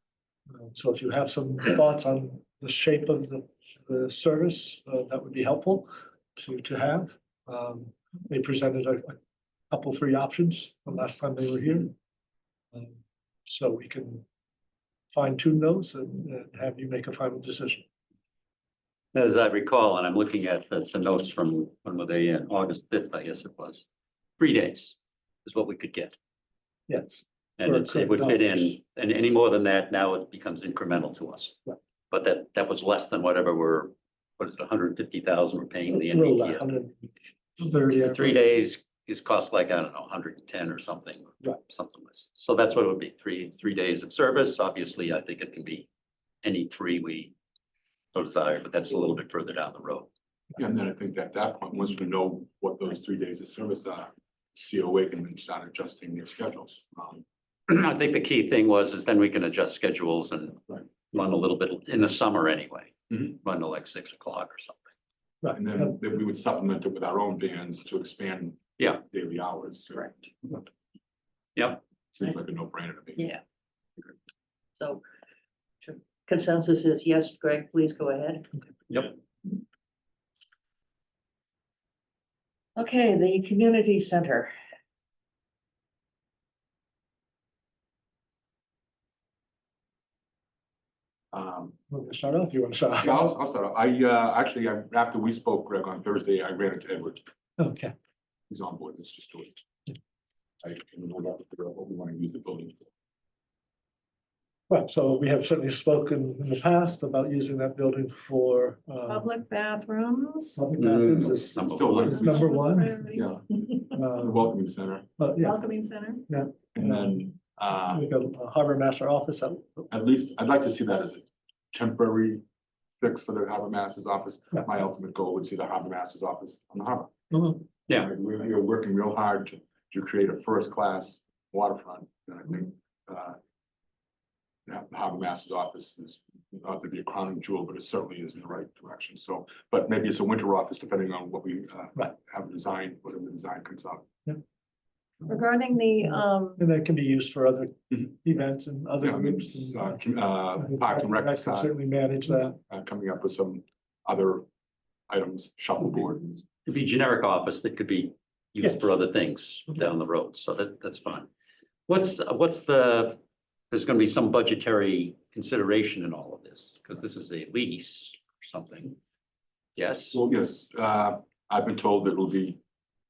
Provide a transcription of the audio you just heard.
Um, So if you have some thoughts on the shape of the, the service, uh, that would be helpful to, to have. Um, They presented a a couple, three options the last time they were here. Um, so we can fine tune those and, and have you make a final decision. As I recall, and I'm looking at the, the notes from, when were they in, August fifth, I guess it was. Three days is what we could get. Yes. And For it's- it current would fit dollars. in, and any more than that, now it becomes incremental to us. Right. But that, that was less than whatever we're, what is it, hundred and fifty thousand we're paying the uh, MBTA. The MBTA. Three days is cost like, I don't know, hundred and ten or something, Right. something less. So that's what it would be, three, three days of service. Obviously, I think it can be any three we so desire, but that's a little bit further down the road. Yeah, And then I think at that point, once we know what those three days of service are, COA can then start adjusting their schedules. Um, I think the key thing was is then we can adjust schedules and Right. run a little bit in the summer anyway. Mhm. Run to like six o'clock or something. Right, And then then we would supplement it with our own bands to expand. Yeah. Daily hours. So Correct. Yep. Seems like a no brainer to me. Yeah. So to- consensus is yes, Greg, please go ahead. Yep. Okay, the community center. Um, Want me to start off? You want to start? Yeah, off? I'll, I'll start. off. I, uh, actually, I- after we spoke, Greg, on Thursday, I ran into Edward. Okay, He's on board. Let's just do it. I can no doubt figure out what we want to use the building for. right, so we have certainly spoken in the past about using that building for, uh, Public bathrooms. public bathrooms is Mm-hmm. Number Still one. is number one. priority, Yeah, the Uh, welcoming center. But yeah, Welcoming center. And then, uh, we got a harbor master office, uh, at least, I'd like to see that as a temporary fix for the harbor master's office. Yeah. My ultimate goal would see the harbor master's office on the harbor. Mhm. Yeah. Like, We're, you're working real hard to, to create a first-class waterfront, and I think, uh, the the harbor master's office is, not to be a crowning jewel, but it certainly is in the right direction, so, but maybe it's a winter office, depending on what we, uh, Right. have designed, whatever the design comes out. Regarding the, um, and that can be used for other Mm-hmm. Mhm. events and other Yeah, I mean, groups. and- uh, com- uh, I think park and that- rec, that can side, Certainly manage that. uh, coming up with some other items, shuffleboard. It'd be generic office that could be used Yes. for other things down the road, so that, that's fine. What's, uh, what's the, there's gonna be some budgetary consideration in all of this, because this is a lease or something. Yes, Well, yes, uh, I've been told that it'll be